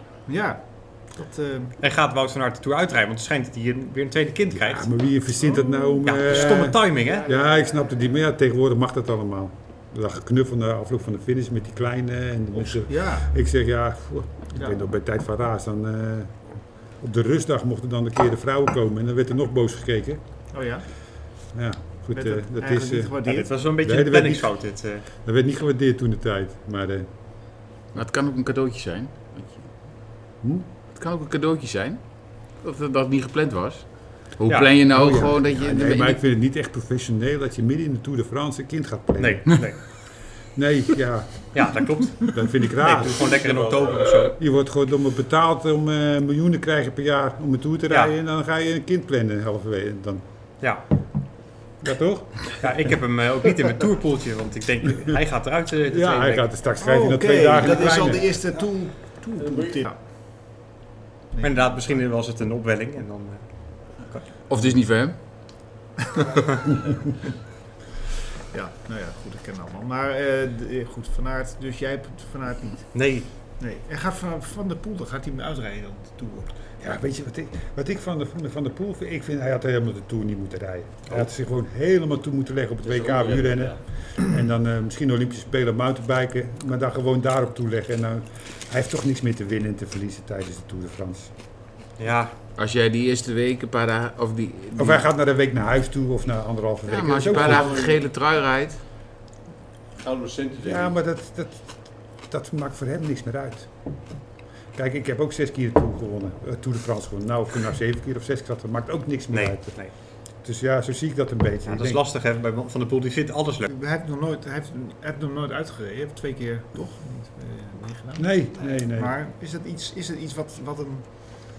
Ja, dat... eh, En gaat Wout van Aert de Tour uitrijden? Want het schijnt dat hij een- weer een tweede kind Ja, krijgt. maar wie verzint dat nou om... Ja, eh, stomme timing, hè? Ja, ik snap het niet meer. Ja, tegenwoordig mag dat allemaal. Dat geknuffel aan de afloop van de finish met die kleine. En met z'n- ja, ik zeg ja, pff, ik weet nog bij Tijd van Raas. Dan, eh, op de rustdag mochten dan een keer de vrouwen komen. En dan werd er nog boos gekeken. oh ja. Ja, goed, Werd eh, het dat, eigenlijk is, niet eh, Ja, dit gewaardeerd. was wel een beetje Nee, een dat werd niet- planningsfout. Dit, eh. dat werd niet gewaardeerd toen de tijd. Maar eh, Maar Nou, het kan ook een cadeautje zijn. Weet je. Hm? Het kan ook een cadeautje zijn. Dat dat het niet gepland was. Hoe Ja. plan je nou Oh, ja. gewoon dat je... nee, maar ik vind het niet echt professioneel dat je midden in de Tour de France een kind gaat plannen. Nee, nee. Nee, ja, Ja, dat klopt. Nee, dat vind ik ik raar. doe gewoon lekker in oktober of zo. Je wordt gewoon domme betaald om eh, miljoenen te krijgen per jaar om een tour te Ja. rijden. En dan ga je een kind plannen halverwege. Dan, Ja. ja, toch? ja, ik heb hem eh, ook niet in mijn tourpoeltje. Want ik denk, hij gaat eruit. eh, de Ja, tweede hij week. gaat er straks Oh, schrijven Oké, na twee dagen dat in de is al de kleine. eerste tool. tool tip. Maar inderdaad, misschien was het een opwelling. En dan, eh, Of het is niet voor hem. Ja, nou ja, goed, ik ken het allemaal. Maar eh, d- eh, goed, Van Aert, dus jij hebt het Van Aert niet. nee, Nee. En gaat Van, van der Poel, dan gaat hij hem uitrijden dan de Tour. Ja, weet je wat ik, wat ik van, de, van, de, van de Poel vind? Ik vind, hij had helemaal de Tour niet moeten rijden. Hij had zich gewoon helemaal toe moeten leggen op het WK wielrennen. En dan eh, misschien Olympische Spelen mountainbiken. Maar dan gewoon daarop toeleggen. En dan, hij heeft toch niks meer te winnen en te verliezen tijdens de Tour de France. ja, Als jij die eerste week een paar dagen... Of, die, die- Of hij gaat naar een week naar huis toe of naar anderhalve week. Ja, Dat maar als is je een ook paar goed. dagen een gele trui rijdt... Gouden centen. denk Ja, ik. maar dat, dat, dat maakt voor hem niks meer uit. Kijk, ik heb ook zes keer de Tour gewonnen. eh, Tour de France gewonnen. Nou, of ik er nou zeven keer of zes keer had, dat maakt ook niks meer nee. uit. nee. Dus ja, zo zie ik dat een beetje. Ja, Ik dat is denk, lastig hè, bij Van der Poel. Die vindt alles leuk. Hij heeft nog nooit, hij heeft, hij heeft nog nooit uitgereden. Hij heeft twee keer toch niet, eh, meegedaan. Nee, nee, nee. Maar is dat iets, is dat iets wat, wat hem...